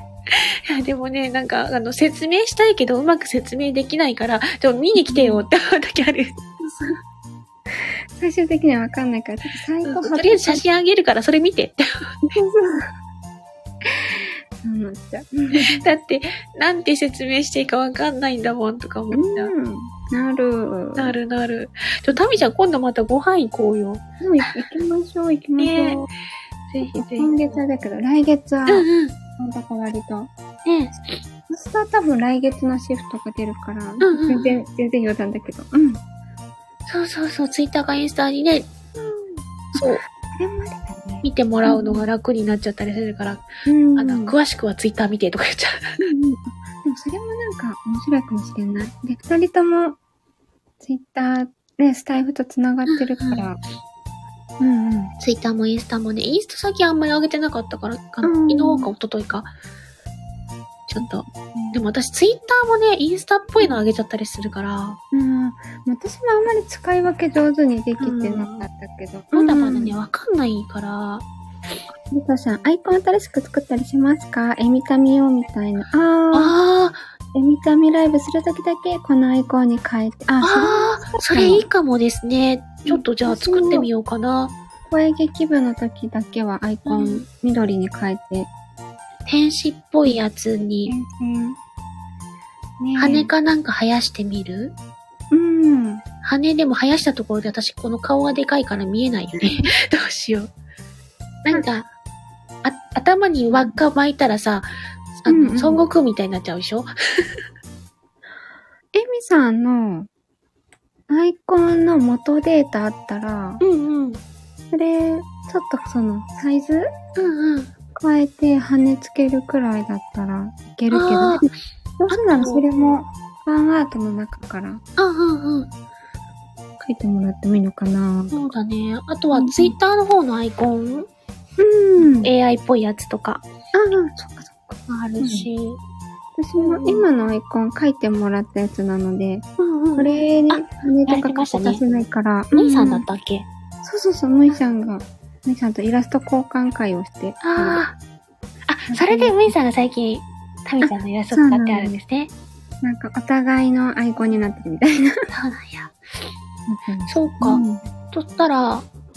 いや、でもね、なんか、あの、説明したいけど、うまく説明できないから、でも見に来てよって思う時ある。最終的にはわかんないから、ちょっと最後とりあえず写真あげるから、それ見てって。そうなっちゃ う。だって、なんて説明していいかわかんないんだもん、とか思った。うん。なる。なるなる。ちょ、タミちゃん今度またご飯行こうよ。もう行きましょう、行きましねょう。ぜひぜひ。今月はだけど、来月は、うんうん。なんだか割と。ね明日は多分来月のシフトが出るから、んうん全然、全然余談だけど。うん。あそうそうそう、ツイッターかインスタにね、そう、れもあれだね。見てもらうのが楽になっちゃったりするから、うん。あの、うん詳しくはツイッター見てとか言っちゃうんでもそれもなんか面白いかもしれない。で、二人とも、ツイッターでスタイフと繋がってるから。うん うん。う。ツイッターもインスタもね、インスタ先あんまり上げてなかったから、あうん昨日か一昨日か。ちょっと。でも私、ツイッターもね、インスタっぽいの上げちゃったりするから、うん。私もあんまり使い分け上手にできてなかったけど。まだまだね、うんわかんないから、リトさん、アイコン新しく作ったりしますかえみたみよみたいな。ああ。あー、えみたみライブするときだけ、このアイコンに変えて。あ、そあー、それれいいかもですね。ちょっとじゃあ作ってみようかな。声劇部のときだけはアイコうンん緑に変えて。天使っぽいやつに、うん。ねえ羽。かなんか生やしてみるうん。あ羽でも生やしたところで私この顔がでかいから見えないよね。 どうしよう。なんか、あ、頭に輪っか巻いたらさ、あの、うんうん孫悟空みたいになっちゃうでしょエミさんのアイコンの元データあったら、うんうん。それ、ちょっとそのサイズうんうん。加えて跳ねつけるくらいだったらいけるけあど、ーでもどうせならそれもファンアートの中からうんうんうん。書いてもらってもいいのかなそうだね。あとうはんツイッターの方のアイコン、うん。あ AI っぽいやつとかあ、そっかそっか。あるし。私も今のアイコン書いてもらったやつなので、うんうん。これにあ羽とか書出せないから。兄さんだっうたっけそうそうそう、むいさんが、むいさんとイラスト交換会をして。ああ。あ、それでメイさんが最近、タミちゃんのイラスト使ってあるんですね。なんかお互いのアイコンになってるみたいな。そうなんや。そうか。うんそしたら、